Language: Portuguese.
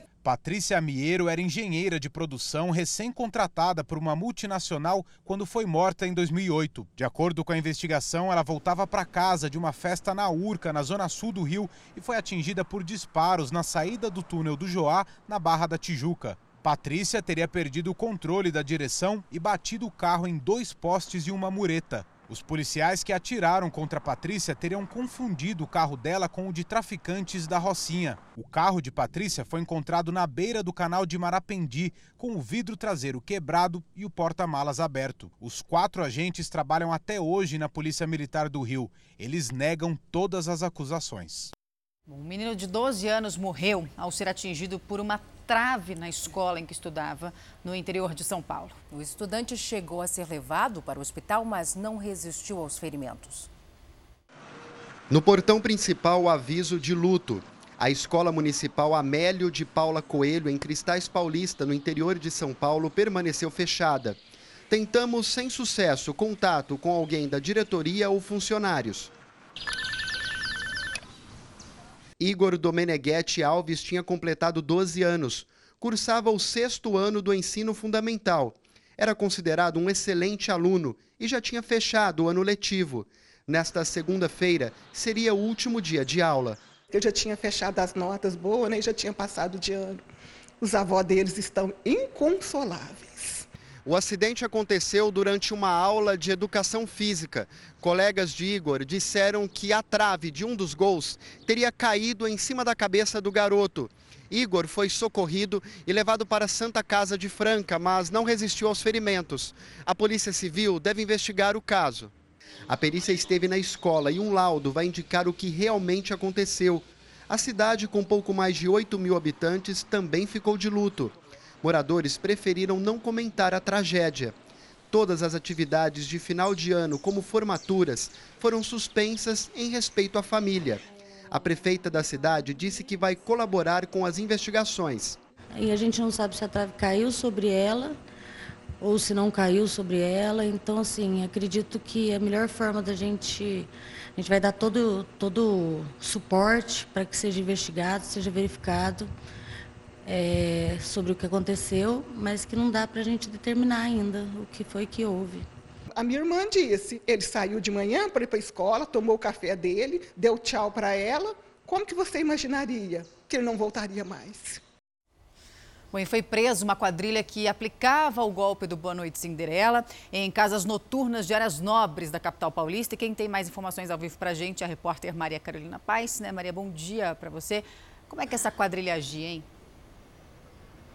Patrícia Amieiro era engenheira de produção recém-contratada por uma multinacional quando foi morta em 2008. De acordo com a investigação, ela voltava para casa de uma festa na Urca, na zona sul do Rio, e foi atingida por disparos na saída do túnel do Joá, na Barra da Tijuca. Patrícia teria perdido o controle da direção e batido o carro em dois postes e uma mureta. Os policiais que atiraram contra Patrícia teriam confundido o carro dela com o de traficantes da Rocinha. O carro de Patrícia foi encontrado na beira do canal de Marapendi, com o vidro traseiro quebrado e o porta-malas aberto. Os quatro agentes trabalham até hoje na Polícia Militar do Rio. Eles negam todas as acusações. Um menino de 12 anos morreu ao ser atingido por uma trave na escola em que estudava, no interior de São Paulo. O estudante chegou a ser levado para o hospital, mas não resistiu aos ferimentos. No portão principal, o aviso de luto. A Escola Municipal Amélio de Paula Coelho, em Cristais Paulista, no interior de São Paulo, permaneceu fechada. Tentamos, sem sucesso, contato com alguém da diretoria ou funcionários. Igor Domeneghetti Alves tinha completado 12 anos, cursava o sexto ano do ensino fundamental. Era considerado um excelente aluno e já tinha fechado o ano letivo. Nesta segunda-feira seria o último dia de aula. Eu já tinha fechado as notas boas né, e já tinha passado de ano. Os avós deles estão inconsoláveis. O acidente aconteceu durante uma aula de educação física. Colegas de Igor disseram que a trave de um dos gols teria caído em cima da cabeça do garoto. Igor foi socorrido e levado para a Santa Casa de Franca, mas não resistiu aos ferimentos. A Polícia Civil deve investigar o caso. A perícia esteve na escola e um laudo vai indicar o que realmente aconteceu. A cidade, com pouco mais de 8 mil habitantes, também ficou de luto. Moradores preferiram não comentar a tragédia. Todas as atividades de final de ano, como formaturas, foram suspensas em respeito à família. A prefeita da cidade disse que vai colaborar com as investigações. E a gente não sabe se a trave caiu sobre ela ou se não caiu sobre ela. Então, assim, acredito que a melhor forma da gente. A gente vai dar todo todo suporte para que seja investigado, seja verificado é, sobre o que aconteceu, mas que não dá para a gente determinar ainda o que foi que houve. A minha irmã disse, ele saiu de manhã para ir para a escola, tomou o café dele, deu tchau para ela. Como que você imaginaria que ele não voltaria mais? Bom, foi preso uma quadrilha que aplicava o golpe do Boa Noite Cinderela em casas noturnas de áreas nobres da capital paulista. E quem tem mais informações ao vivo para a gente é a repórter Maria Carolina Paz. Né, Maria, bom dia para você. Como é que essa quadrilha agia, hein?